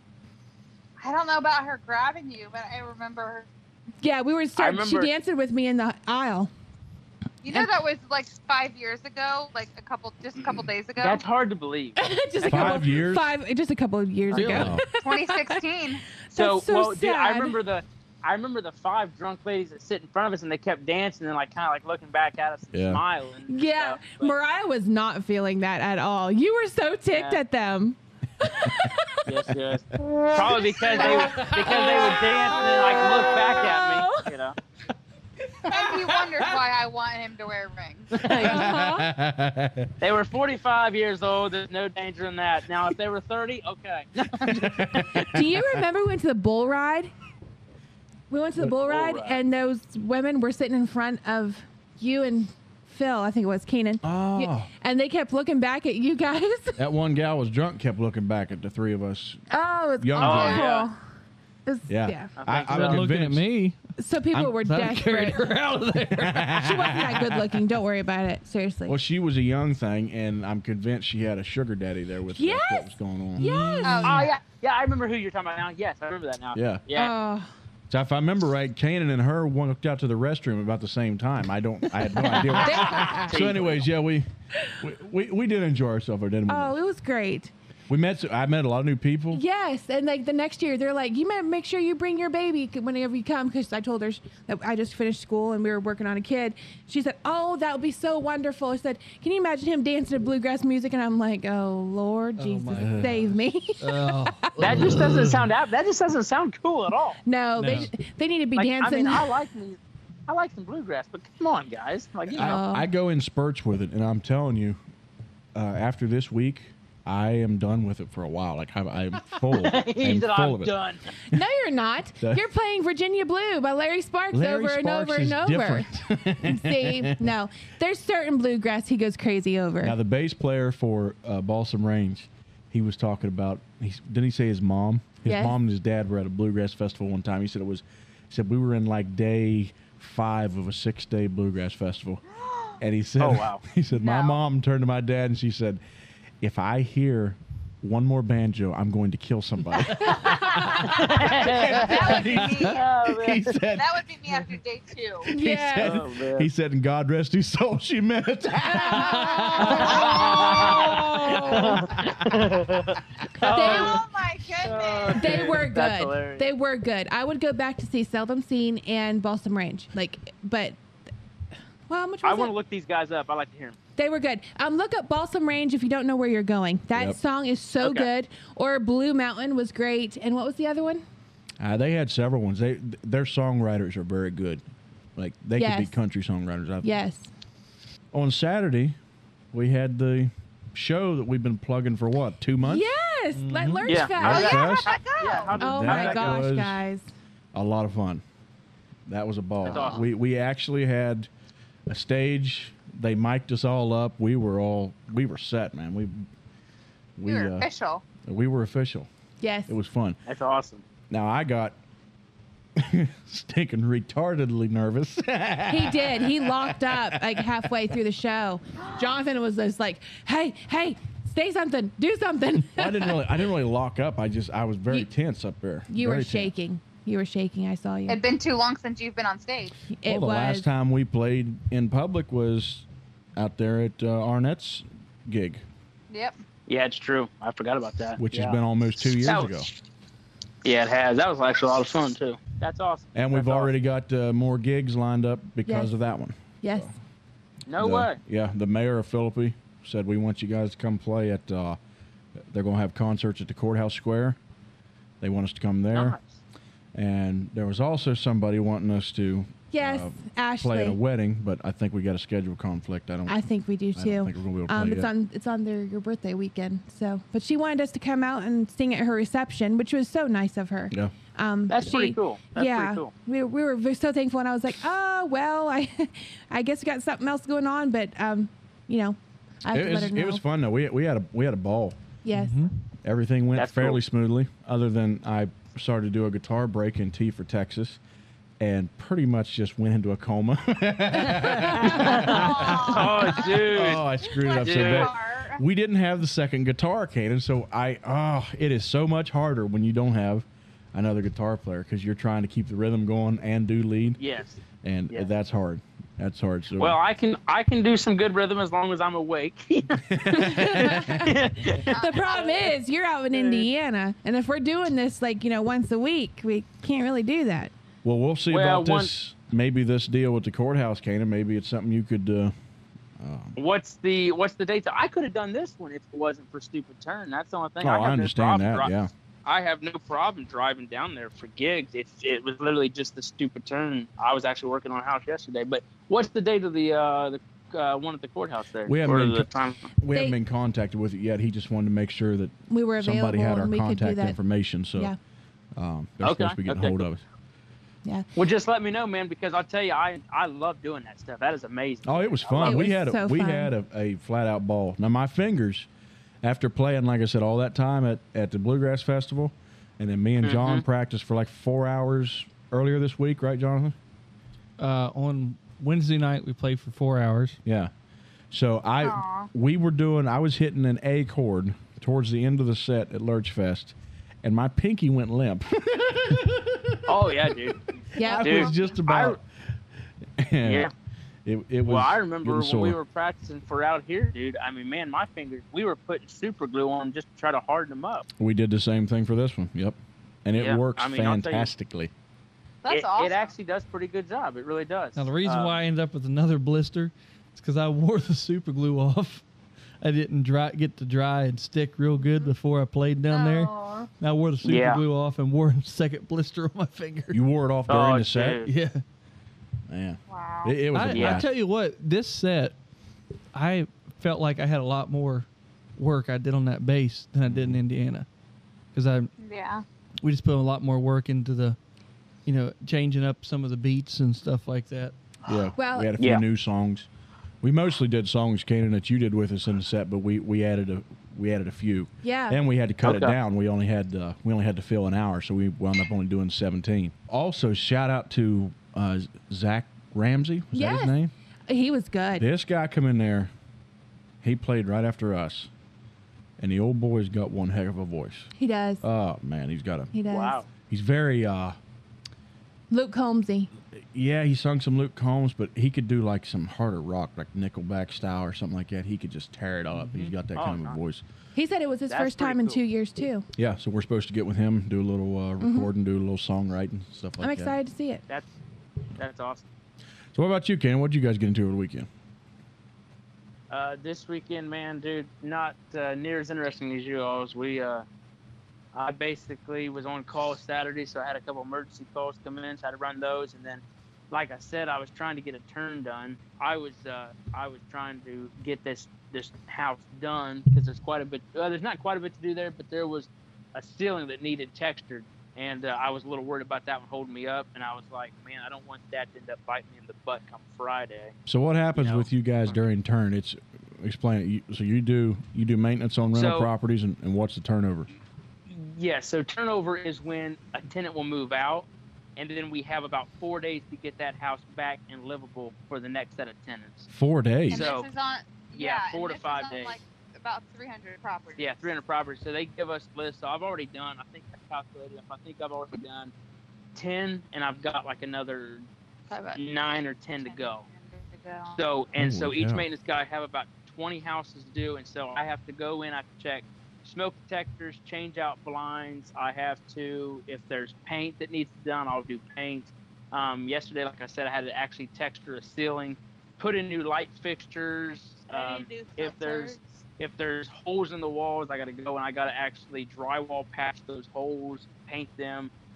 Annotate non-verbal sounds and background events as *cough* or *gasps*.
I don't know about her grabbing you, but I remember her Yeah, we were. Starting, she remember- danced with me in the aisle. *laughs* You know that was like five years ago, like a couple, just a couple days ago. *laughs* That's hard to believe. just a Five couple, years? Five, just a couple of years ago. Oh. Wow. 2016. So, That's so well, dude, I sad. remember the. I remember the five drunk ladies that sit in front of us, and they kept dancing and like kind of like looking back at us and Yeah. smiling. *laughs* and Yeah, stuff, but, Mariah was not feeling that at all. You were so ticked Yeah. at *laughs* them. yes, yes. Probably because they would, because they would dance and then like look back at me, you know. and you wondered why I want him to wear *laughs* rings. Uh-huh. They were 45 years old. There's no danger in that. Now, if they were 30, okay. *laughs* Oh, Do you remember we went to the bull ride? We went to the bull ride, ride? and those women were sitting in front of you and Phil. I think it was Keenan. Oh. You- and they kept looking back at you guys. *laughs* That one gal was drunk, kept looking back at the three of us. Oh, it's Young awful. girl. Yeah. It was- Yeah. yeah. I *laughs* think I'm so. Not looking at convinced- me. So people I'm- were I carried desperate. her out of *laughs* there. She wasn't that good looking. Don't worry about it. Seriously. Well, she was a young thing, and I'm convinced she had a sugar daddy there with her. That's Yes. what was going on. yes. Oh, Oh, yeah. Yeah, I remember who you're talking about now. Yes, I remember that now. Yeah. Oh. Yeah. So if I remember right, Kanan and her walked out to the restroom about the same time. I don't. I had *laughs* no idea. what- so, anyways, yeah, we we, we we did enjoy ourselves, didn't we? Oh, it was great. we met. s- I met a lot of new people. Yes, and like the next year, they're like, you better make sure you bring your baby c- whenever you come, because I told her sh- that I just finished school and we were working on a kid. She said, oh, that would be so wonderful. I said, can you imagine him dancing to bluegrass music? And I'm like, oh Lord Jesus, my save me. *laughs* Oh. That just doesn't sound out. That just doesn't sound cool at all. no, No. They, they need to be Like, I dancing. mean, I like me. I like some bluegrass, but come on, guys. Like, you know, Uh, I, I go in spurts with it, and I'm telling you, uh, after this week, I am done with it for a while. Like I'm, I'm *laughs* full. he I'm said, full I'm of *laughs* it. done. *laughs* no, you're *laughs* not. You're playing Virginia Blue by Larry Sparks Larry over and Sparks over is and over. *laughs* different. See, no, there's certain bluegrass he goes crazy over. Now the bass player for uh, Balsam Range, he was talking about. He, didn't he say his mom? His Yes. mom and his dad were at a bluegrass festival one time. He said it was. He said we were in like day five of a six-day bluegrass festival, and he said, Oh, wow. *laughs* He said my No. mom turned to my dad and she said, "If I hear one more banjo, I'm going to kill somebody." That would be me. Oh, he man. *laughs* said. That would be me after day *laughs* two. yeah. He said, *laughs* Oh, man. he said, and God rest his soul, she meant it. *laughs* Oh *laughs* my *laughs* goodness. They Dude, were that's good. hilarious. They were good. I would go back to see Seldom Seen and Balsam Range. Like, but well, how much was I want it? to look these guys up. I like to hear them. They were good. Um, look up Balsam Range if you don't know where you're going. That Yep. song is so Okay. good. Or Blue Mountain was great. And what was the other one? Uh, they had several ones. They th- their songwriters are very good. Like they could Yes. be country songwriters. I think. Yes. On Saturday, we had the show that we've been plugging for what two months. Yes. Like Lurch Yeah. Oh Fest. yeah, how'd Yes. that go? Yeah, how did Oh Mm-hmm. That my gosh, was- guys. A lot of fun. That was a ball. That's awesome. We we actually had a stage. They mic'd us all up. We were all we were set, man. We we you were uh, official. we were official. Yes. It was fun. That's awesome. Now I got *laughs* stinking retardedly nervous. He did. He locked up like halfway through *gasps* the show. Jonathan was just like, "Hey, hey, say something, do something." I didn't really I didn't really lock up. I just I was very You- tense up there. *laughs* You Very were tense. shaking. You were shaking. I saw you. It'd been too long since you've been on stage. it well, the was. last time we played in public was out there at uh, Arnett's gig, Yep. Yeah, it's true. I forgot about that. which Yeah. has been almost two years That was- ago. Yeah, it has. That was actually a lot of fun too. That's awesome. And we've That's awesome. already got uh, more gigs lined up because Yes. of that one. Yes. No The- way. Yeah, the mayor of Philippi said we want you guys to come play at. Uh, they're going to have concerts at the courthouse square. They want us to come there, Nice. and there was also somebody wanting us to Yes, uh, play at a Ashley. wedding, but I think we got a schedule conflict. I don't. I think we do too. don't think we're gonna be able to um, play it's yet. on it's on their your birthday weekend. So, but she wanted us to come out and sing at her reception, which was so nice of her. yeah. Um, That's she- pretty cool. That's yeah, pretty cool. we we were v- so thankful, and I was like, oh well, I *laughs* I guess we got something else going on, but um, you know, I have It to let was, her know. it was fun Mm-hmm. though. We we had a we had a ball. Yes. Everything went That's fairly cool. smoothly, other than I started to do a guitar break in T for Texas, and pretty much just went into a *laughs* coma. *laughs* Oh, dude. oh, I screwed it up so Dude. bad. Car. We didn't have the second guitar, Caden, so I oh, it is so much harder when you don't have another guitar player because you're trying to keep the rhythm going and do lead, *laughs* Yes. and Yes. that's hard. That's hard. So Well, I can I can do some good rhythm as long as I'm awake. *laughs* *laughs* The problem is you're out in Indiana, and if we're doing this like you know once a week, we can't really do that. Well, we'll see Well, about one- this. Maybe this deal with the courthouse, Canaan. Maybe it's something you could. Uh, what's the what's the date? I could have done this one if it wasn't for stupid turn. That's the only thing. oh, I, have I no understand problem that. dri- Yeah. I have no problem driving down there for gigs. It's it was literally just the stupid turn. I was actually working on a house yesterday. But what's the date of the uh, the uh, one at the courthouse there? We haven't Or been the t- time- We haven't They- been contacted with it yet. He just wanted to make sure that We were available, somebody had our and we could do contact that. information. So Yeah. um, they're Okay, supposed to be getting okay, hold cool. of us. Well, just let me know, man, because I'll tell you, I I love doing that stuff. That is amazing. Oh, it was fun. It we was had a, so we fun. had a, a flat out ball. Now my fingers, after playing like I said all that time at, at the bluegrass festival, and then me Mm-hmm. and John practiced for like four hours earlier this week, right, Jonathan? Uh, on Wednesday night, we played for four hours. Yeah. So I Aw. we were doing I was hitting an A chord towards the end of the set at Lurch Fest, and my pinky went limp. *laughs* Oh yeah, dude. Yeah, I Dude, was just about. *laughs* Yeah. It, it was Well, I remember getting when we sore. were practicing for out here, dude. I mean, man, my fingers, we were putting super glue on them just to try to harden them up. We did the same thing for this one. Yep. And it Yeah, works I mean, I'll tell you- fantastically. That's it, awesome. It actually does pretty good job. It really does. Now the reason Um, Uh. why I ended up with another blister is because I wore the super glue off. I didn't dry, get to dry and stick real good before I played down there. Aw. I wore the super Yeah. glue off and wore a second blister on my finger. *laughs* You wore it off during Oh, the set. dude. Yeah, Yeah. Wow. It, it was I, a I blast. tell you what, this set, I felt like I had a lot more work I did on that bass than I did in Indiana, because I yeah. we just put a lot more work into the, you know, changing up some of the beats and stuff like that. yeah. Well- we had a few Yeah. new songs. We mostly did songs, Kanan, that you did with us in the set, but we, we added a we added a few. Yeah. And we had to cut it Okay. down. We only had uh, we only had to fill an hour, so we wound up only doing seventeen. Also, shout out to uh, Zach Ramsey. Was that Yes. his name? he was good. This guy come in there. He played right after us, and the old boy's got one heck of a voice. He does. Oh man, he's got a. he does. Wow. He's very. uh Luke Holmesy. Yeah, he sung some Luke Combs, but he could do like some harder rock, like Nickelback style or something like that. He could just tear it up. Mm-hmm. He's got that Oh, kind of nice. a voice. He said it was his That's first pretty time in cool. two years too. Yeah, so we're supposed to get with him, do a little uh, recording, do a little songwriting stuff like Mm-hmm. I'm that. excited to see it. That's that's awesome. So what about you, Ken? What would you guys get into over the weekend? Uh, this weekend, man, dude, not uh, near as interesting as you alls. We, uh, I basically was on call Saturday, so I had a couple emergency calls come in, so I had to run those, and then, like I said, I was trying to get a turn done. I was, uh, I was trying to get this this house done because there's quite a bit. Well, there's not quite a bit to do there, but there was a ceiling that needed textured, and uh, I was a little worried about that one holding me up, and I was like, man, I don't want that to end up biting me in the butt come Friday. So what happens No. with you guys during turn? It's explain it. You, so you do you do maintenance on rental So- properties, and, and what's the turnover? Yes. so turnover is when a tenant will move out, and then we have about four days to get that house back and livable for the next set of tenants. Four days. And So- this is on. yeah, and four to this is five on, days. Like about 300 properties. Yeah, 300 properties. So they give us lists. So I've already done. I think I calculated. I think I've already done 10, and I've got like another Probably about nine or 10 to go. 10 uh, to go. So and so Holy each cow. maintenance guy have about 20 houses to do, and so I have to go in. I have to check smoke detectors, change out blinds. I have to if there's paint that needs to be done, I'll do paint. Um, yesterday, like I said, I had to actually texture a ceiling, put in new light fixtures. I Um, need to do if there's- filters. if there's holes in the walls, I got to go and I got to actually drywall patch those holes, paint them.